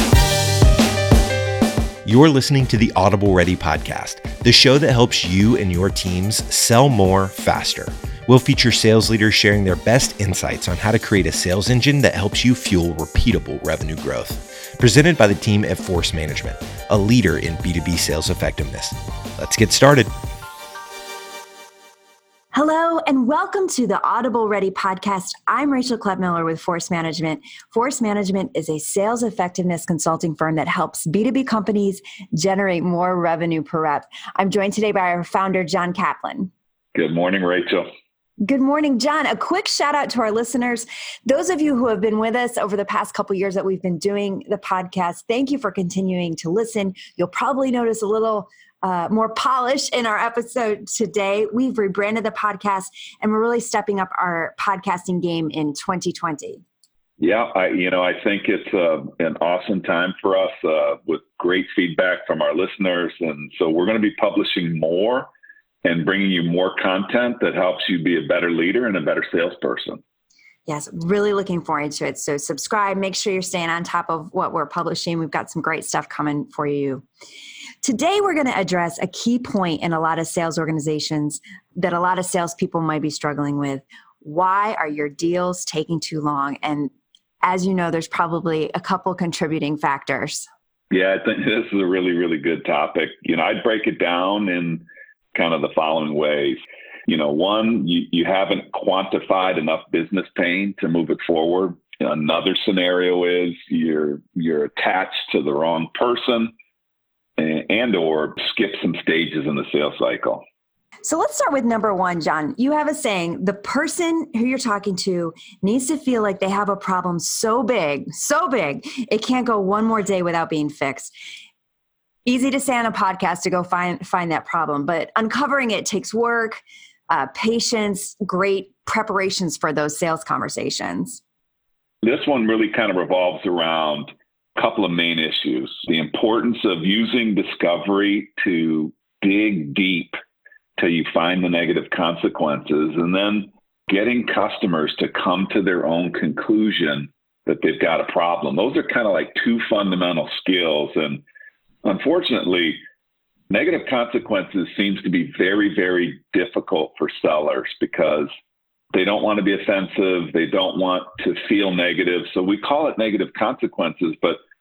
You're listening to the Audible Ready podcast, the show that helps you and your teams sell more faster. We'll feature sales leaders sharing their best insights on how to create a sales engine that helps you fuel repeatable revenue growth presented by the team at Force Management, a leader in B2B sales effectiveness. Let's get started. Hello, and welcome to the Audible Ready podcast. I'm Rachel Clapmeyer with Force Management. Force Management is a sales effectiveness consulting firm that helps B2B companies generate more revenue per rep. I'm joined today by our founder, John Kaplan. Good morning, Rachel. Good morning, John. A quick shout out to our listeners. Those of you who have been with us over the past couple years that we've been doing the podcast, thank you for continuing to listen. You'll probably notice a little uh, more polish in our episode today. We've rebranded the podcast and we're really stepping up our podcasting game in 2020. Yeah, I you know I think it's uh, an awesome time for us uh, with great feedback from our listeners, and so we're going to be publishing more and bringing you more content that helps you be a better leader and a better salesperson. Yes, really looking forward to it. So, subscribe, make sure you're staying on top of what we're publishing. We've got some great stuff coming for you. Today, we're going to address a key point in a lot of sales organizations that a lot of salespeople might be struggling with. Why are your deals taking too long? And as you know, there's probably a couple contributing factors. Yeah, I think this is a really, really good topic. You know, I'd break it down in kind of the following ways. You know, one, you, you haven't quantified enough business pain to move it forward. Another scenario is you're you're attached to the wrong person and, and or skip some stages in the sales cycle. So let's start with number one, John. You have a saying the person who you're talking to needs to feel like they have a problem so big, so big, it can't go one more day without being fixed easy to say on a podcast to go find find that problem but uncovering it takes work uh, patience great preparations for those sales conversations. This one really kind of revolves around a couple of main issues. The importance of using discovery to dig deep till you find the negative consequences and then getting customers to come to their own conclusion that they've got a problem. Those are kind of like two fundamental skills and Unfortunately, negative consequences seems to be very, very difficult for sellers because they don't want to be offensive. They don't want to feel negative. So we call it negative consequences, but